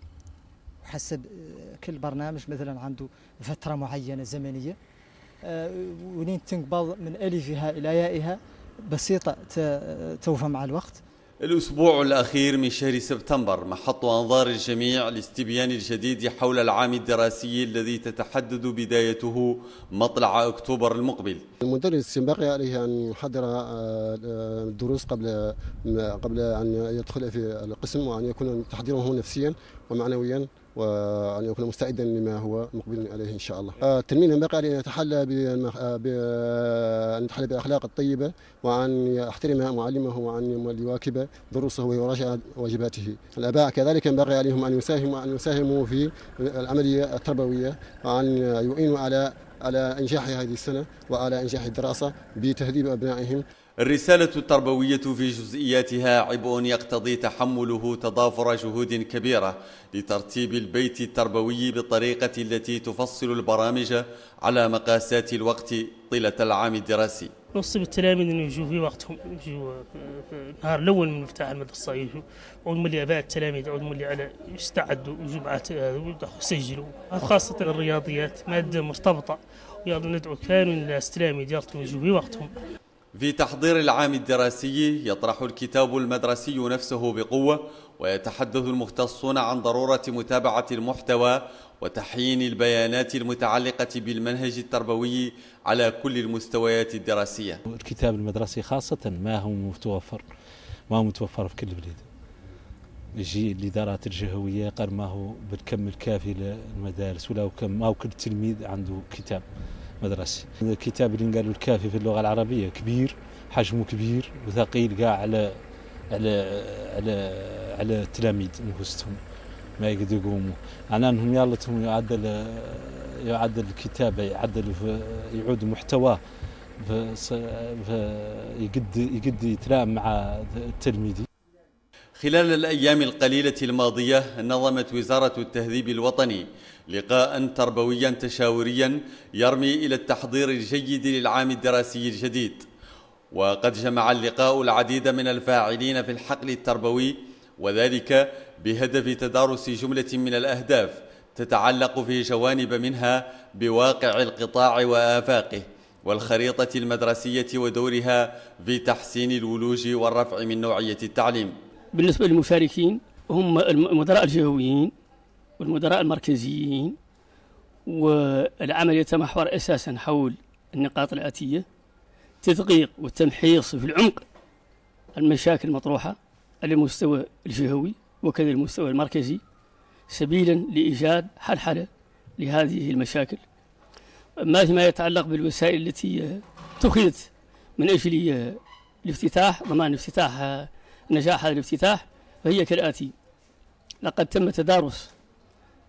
وحسب آه، كل برنامج مثلا عنده فترة معينة زمنية آه، ولين تنقبض من ألفها إلى يائها بسيطة توفى مع الوقت. الأسبوع الأخير من شهر سبتمبر محط أنظار الجميع لاستبيان الجديد حول العام الدراسي الذي تتحدد بدايته مطلع أكتوبر المقبل. المدرس ينبغي عليه أن يحضر آه، الدروس قبل قبل أن يدخل في القسم وأن يكون تحضيره نفسيا ومعنويا. وأن يكون مستعدا لما هو مقبل عليه إن شاء الله. آه، التلميذ ينبغي أن يتحلى بأن يتحلى بالأخلاق الطيبة وأن يحترم معلمه وأن يواكب دروسه ويراجع واجباته. الآباء كذلك ينبغي عليهم أن يساهموا أن يساهموا في العملية التربوية وأن يعينوا على على إنجاح هذه السنة وعلى إنجاح الدراسة بتهذيب أبنائهم. الرسالة التربوية في جزئياتها عبء يقتضي تحمله تضافر جهود كبيرة لترتيب البيت التربوي بالطريقة التي تفصل البرامج على مقاسات الوقت طيلة العام الدراسي. نوصي التلاميذ انه يجوا في وقتهم يجوا النهار الأول من مفتاح المدرسة يجوا عود ملي أباء التلاميذ عود ملي على يستعدوا مع يسجلوا. خاصة الرياضيات مادة مرتبطة ويلا ندعو كانوا الناس تلاميذ يرتوا يجوا في وقتهم. في تحضير العام الدراسي يطرح الكتاب المدرسي نفسه بقوة ويتحدث المختصون عن ضرورة متابعة المحتوى وتحيين البيانات المتعلقة بالمنهج التربوي على كل المستويات الدراسية. الكتاب المدرسي خاصة ما هو متوفر ما هو متوفر في كل بلاد. يجي الإدارات الجهوية قال ما هو بالكم الكافي للمدارس ولا كم ما هو كل تلميذ عنده كتاب. مدرسي الكتاب اللي قالوا الكافي في اللغة العربية كبير حجمه كبير وثقيل قاع على على على على التلاميذ انفسهم ما يقدروا يقوموا. على أنهم يالتهم يعدل يعدل الكتابة يعدل يعود محتواه يقد يقد يتلائم مع التلميذ. خلال الأيام القليلة الماضية نظمت وزارة التهذيب الوطني لقاء تربويا تشاوريا يرمي إلى التحضير الجيد للعام الدراسي الجديد. وقد جمع اللقاء العديد من الفاعلين في الحقل التربوي وذلك بهدف تدارس جملة من الأهداف تتعلق في جوانب منها بواقع القطاع وآفاقه والخريطة المدرسية ودورها في تحسين الولوج والرفع من نوعية التعليم. بالنسبة للمشاركين هم المدراء الجهويين والمدراء المركزيين والعمل يتمحور أساسا حول النقاط الآتية تدقيق والتمحيص في العمق المشاكل المطروحة على المستوى الجهوي وكذا المستوى المركزي سبيلا لإيجاد حلحلة لهذه المشاكل. ما فيما يتعلق بالوسائل التي اتخذت من أجل الافتتاح ضمان افتتاح نجاح هذا الافتتاح فهي كالآتي لقد تم تدارس